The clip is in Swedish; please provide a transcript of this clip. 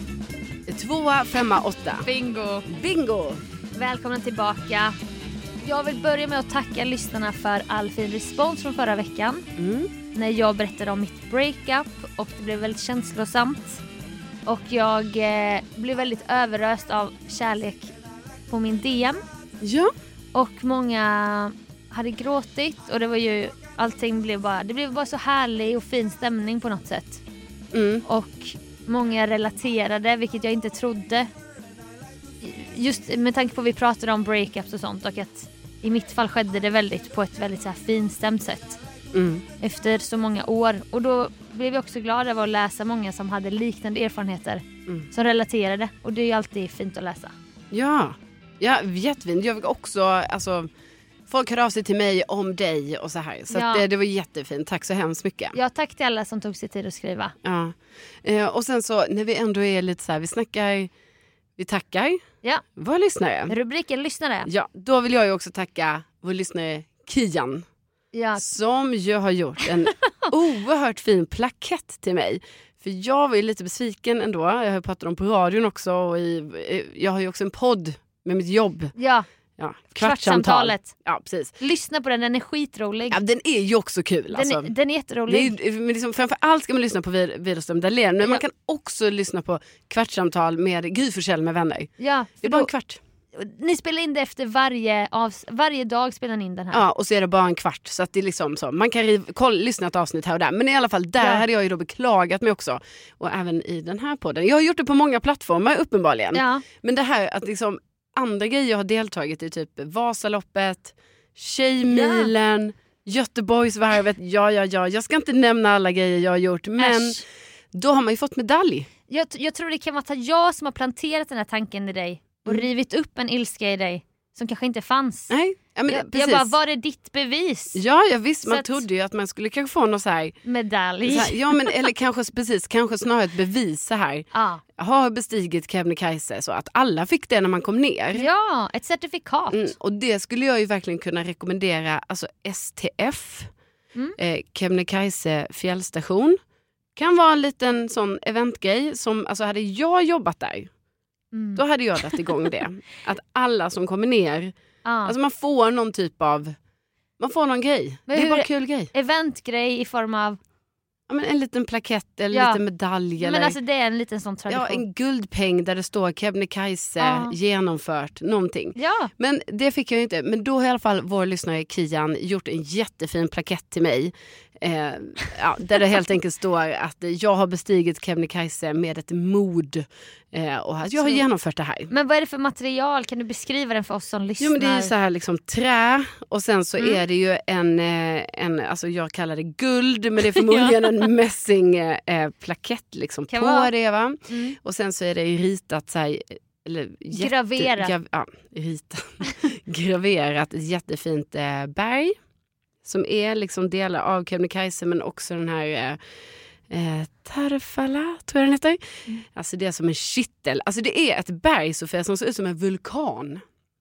Tvåa, femma, åtta. Bingo. Bingo! Välkomna tillbaka. Jag vill börja med att tacka lyssnarna för all fin respons från förra veckan. Mm. När jag berättade om mitt breakup och det blev väldigt känslosamt. Och jag eh, blev väldigt överöst av kärlek på min DM. Ja, Och många hade gråtit och det var ju allting blev bara, det blev bara så härlig och fin stämning på något sätt. mm. Och många relaterade vilket jag inte trodde. Just med tanke på att vi pratade om breakups och sånt och att i mitt fall skedde det väldigt på ett väldigt så här finstämt sätt Mm. efter så många år. Och då blev jag också glad över att läsa många som hade liknande erfarenheter Mm. som relaterade och det är ju alltid fint att läsa. ja. ja jättefint. Jag fick också, alltså, folk hörde av sig till mig om dig och så här. Så Ja. att eh, det, det var jättefint. Tack så hemskt mycket. Ja, tack till alla som tog sig tid att skriva. Ja. Eh, och sen så när vi ändå är lite så här, vi snackar, vi tackar Ja, våra lyssnare. rubriken lyssnare. Ja, då vill jag ju också tacka vår lyssnare Kian. Ja, Som ju har gjort en oerhört fin plakett till mig. För jag var ju lite besviken ändå. Jag har ju pratat om på radion också. Och i, eh, jag har ju också en podd med mitt jobb. ja Ja, kvartsamtal. kvartsamtalet. Ja, precis. Lyssna på den, den är skitrolig. Ja, den är ju också kul. Den, alltså. är, den är jätterolig. Det är, ju- men liksom, framförallt ska man lyssna på Wi- Widerström Dahlén. Men man Ja. kan också lyssna på Kvartsamtal med Gry Forssell med vänner. Ja, Det för är bara då, en kvart. ni spelar in det efter varje avs- varje dag spelar ni in den här. Ja, och så är det bara en kvart. Så att det är liksom så. Man kan riv, koll, lyssna ett avsnitt här och där. Men i alla fall, där Ja. hade jag ju då beklagat mig också. Och även i den här podden. Jag har gjort det på många plattformar uppenbarligen. Ja, Men det här att liksom andra grejer jag har deltagit i, typ Vasaloppet, Tjejmilen, Göteborgsvarvet. Ja, ja, ja. Jag ska inte nämna alla grejer jag har gjort. Men äsch. då har man ju fått medalj. jag, t- jag tror det kan vara att jag som har planterat den här tanken i dig och Mm. rivit upp en ilska i dig som kanske inte fanns. Nej, ja, men, jag, jag precis. bara, var är ditt bevis? Ja, ja visst. Så Man att- trodde ju att man skulle kanske få någon så här... Så Medalj. här ja, men, eller kanske, precis, kanske snarare ett bevis så här. Ja. Har bestigit Kebnekaise så att alla fick det när man kom ner. ja, ett certifikat. Mm, och det skulle jag ju verkligen kunna rekommendera, alltså STF, Mm. eh, Kebnekaise fjällstation. Kan vara en liten sån eventgrej som, alltså hade jag jobbat där, Mm. då hade jag dragit igång det. Att alla som kommer ner, Ja. alltså man får någon typ av, man får någon grej. Men det är hur- bara en kul grej. Eventgrej i form av, Ja, men en liten plakett eller en Ja. liten medalj. Eller, men alltså det är en liten sån tradition. ja, en guldpeng där det står Kebnekaise Ja. genomfört, någonting. ja. Men det fick jag ju inte. Men då har i alla fall vår lyssnare Kian gjort en jättefin plakett till mig. Eh, ja, där det helt enkelt står att eh, jag har bestigit Kebnekaise med ett mod. Eh, och att jag har Så- genomfört det här. Men vad är det för material? Kan du beskriva den för oss som lyssnar? Jo men det är ju så här liksom trä och sen så Mm. är det ju en, eh, en, alltså jag kallar det guld men det är förmodligen en mässingplakett eh, plakett liksom Kan på vara. det va. Mm. Och sen så är det ritat så här, eller jätte- Graverat. Grav, ja, ritat. graverat ett jättefint eh, berg. Som är liksom delar av Kebnekaise men också den här eh, eh, Tarfala, tror jag den heter. Mm. Alltså det är som en kittel. Alltså det är ett berg Sofia som ser ut som en vulkan.